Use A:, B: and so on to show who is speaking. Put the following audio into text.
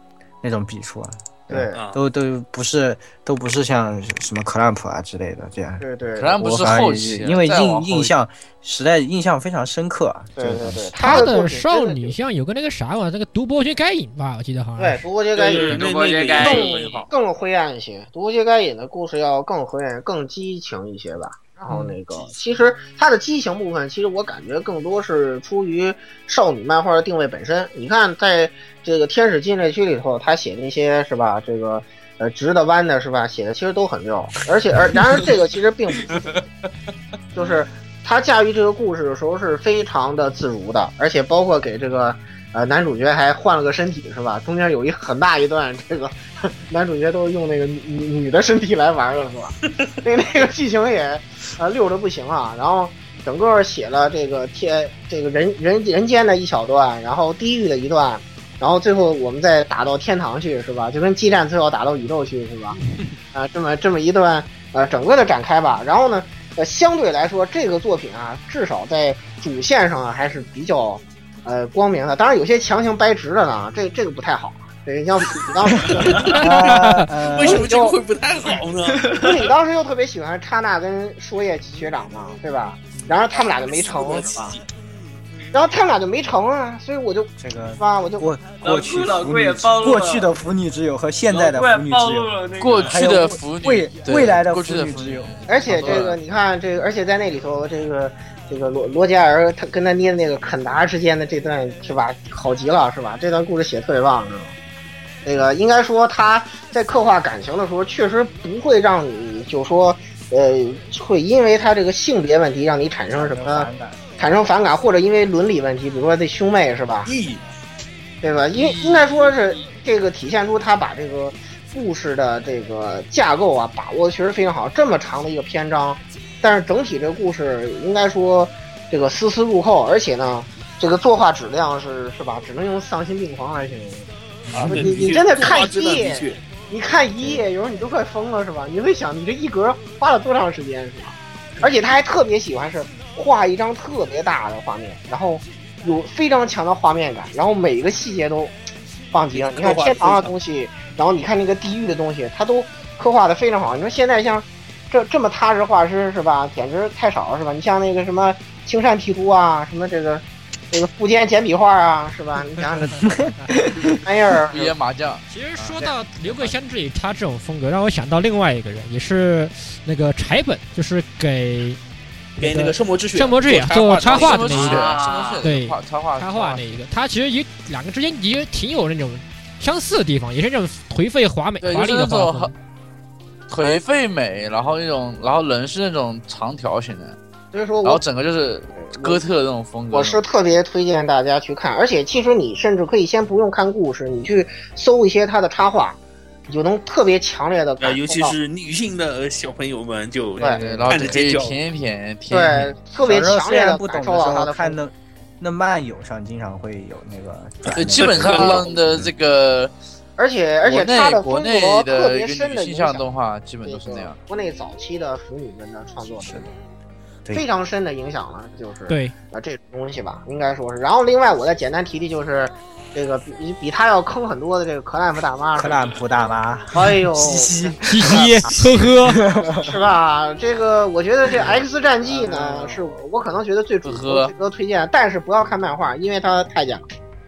A: 那种笔触啊，
B: 对
C: 啊，
A: 都都不是都不是像什么 clamp 啊之类的这样。
B: 对对
D: 可能不
A: 我
D: 是
A: 反而
D: 后
A: 也
D: 期，啊
A: 因为
D: 再往
A: 印
D: 后
A: 印象时代印象非常深刻啊。
B: 对
A: 这个
B: 对
A: 东西
B: 对，
E: 他
B: 的作
E: 的
B: 品
E: 少
B: 真的
E: 女
B: 就
E: 像有个那个啥玩意儿，那个独播剧该隐吧，我记得好像
B: 对，
E: 是。
B: 不过这个
C: 对
B: 也
C: 对，那
F: 中
C: 那
F: 国
C: 个
F: 这
C: 也
F: 该
C: 是
F: 动
C: 很好。
B: 更灰暗一些，《独街该隐》的故事要更灰暗、更激情一些吧。然后那个，其实它的激情部分，其实我感觉更多是出于少女漫画的定位本身。你看，在这个《天使禁猎区》里头，他写那些是吧，这个呃直的弯的是吧，写的其实都很溜。而且而然而这个其实并不，就是他驾驭这个故事的时候是非常的自如的，而且包括给这个呃男主角还换了个身体是吧？中间有一很大一段这个男主角都是用那个女女女的身体来玩的是吧？那那个剧情也呃溜的不行啊，然后。整个写了这个天这个人人人间的一小段，然后地狱的一段，然后最后我们再打到天堂去，是吧？就跟激战最后打到宇宙去，是吧？啊、这么这么一段呃整个的展开吧。然后呢，呃，相对来说这个作品啊，至少在主线上啊还是比较呃光明的。当然有些强行掰直的呢，这这个不太好。对，你像你当时，
A: 啊呃
C: 为什么这个会不太好呢？
B: 你当时又特别喜欢刹那跟说叶学长嘛，对吧？然后他们俩就没成，是吧？然后他们俩就没成啊，所以我就
A: 这个
B: 发，我就
A: 过过去
F: 老
A: 腐
F: 顾也
A: 女
F: 暴露
A: 过
F: 了
A: 去的腐女之友和现在的
F: 怪
A: 腐女
F: 暴
A: 之
F: 露
A: 友，
F: 了那个
D: 过
A: 还
D: 去
A: 有
D: 的腐女，
A: 未
D: 对
A: 未来的
D: 过去
A: 腐
D: 的
A: 女
D: 腐
A: 之
D: 女
A: 友，
B: 而且这个你看，这个而且在那里头，这个这个罗罗杰尔他跟他捏的那个肯达之间的这段是吧，好极了是吧？这段故事写得特别棒，是吧？那个应该说他在刻画感情的时候，确实不会让你就说呃会因为他这个性别问题让你产生什么
G: 反感？
B: 产生反感，或者因为伦理问题，比如说这兄妹是吧？
C: 咦，
B: 对吧？因应该说是这个体现出他把这个故事的这个架构啊把握的确实非常好。这么长的一个篇章，但是整体这个故事应该说这个丝丝入扣，而且呢，这个作画质量是是吧，只能用丧心病狂来形容。
C: 啊
B: 你你真的看
C: 真的
B: 腻
C: 的确，
B: 你看一页，有时候你都快疯了是吧？你会想你这一格花了多长时间是吧？而且他还特别喜欢是画一张特别大的画面，然后有非常强的画面感，然后每个细节都棒极了。你看
C: 刻画
B: 天堂的
C: 非常
B: 东西，然后你看那个地狱的东西，他都刻画的非常好。你说现在像这这么踏实画师是吧？简直太少了是吧？你像那个什么青山提督啊，什么这个这个富坚简笔画啊是吧？你 想想这玩意儿
D: 不。野麻将，
E: 其实说到刘桂香这里，他这种风格让我想到另外一个人，也是那个柴本，就是给
C: 给那个圣魔之血，
E: 圣魔之血做插画的那一
D: 是
E: 个
F: 个
D: 的，
E: 对
D: 画插
C: 啊
D: 画
E: 插画那一个，他其实也两个之间也挺有那种相似的地方，也是这种颓废华美
D: 对
E: 华丽的
D: 就是那
E: 画
D: 种
E: 风。
D: 颓废美，然后那种，然后人是那种长条形的，
B: 所以说
D: 然后
B: 我
D: 整个就是哥特的那种风格。
B: 我是特别推荐大家去看，而且其实你甚至可以先不用看故事，你去搜一些他的插画，你就能特别强烈的
C: 啊，
B: 感受到，
C: 尤其是女性的小朋友们就
B: 对
D: 对，然后
C: 看
D: 就
C: 着
D: 可以
C: 尖叫
D: 舔一舔，舔一
B: 对
D: 舔。
B: 特别
A: 小时候
B: 强
A: 虽
B: 烈
A: 然
B: 的
A: 不
B: 感
A: 懂
B: 受
A: 的时
B: 到他
A: 候
B: 的
A: 看
B: 风格
A: 那那漫友上经常会有那个转那
D: 对，
A: 个
D: 基本
C: 对
D: 上的这个
B: 而且而且
D: 国内
B: 他的
D: 国
B: 风
D: 内
B: 格特
D: 的一
B: 别
D: 个
B: 深
D: 女
B: 影
D: 性
B: 响
D: 向动画基本都是那样。
B: 国内早期的腐女们的创作
A: 是
B: 是
A: 的对
B: 非常深的影响了，就是
E: 对，
B: 啊这种东西吧，应该说是。然后另外我再简单提提就是。这个比比他要坑很多的这个克兰普大妈，
A: 克兰普大妈，
B: 哎呦，
A: 嘻嘻，
E: 嘻嘻，呵呵，
B: 是吧？这个我觉得 这《X 战记》
F: 嗯
B: 呢，是我我可能觉得最主
D: 呵
B: 流、最多推荐，但是不要看漫画，因为它太假了。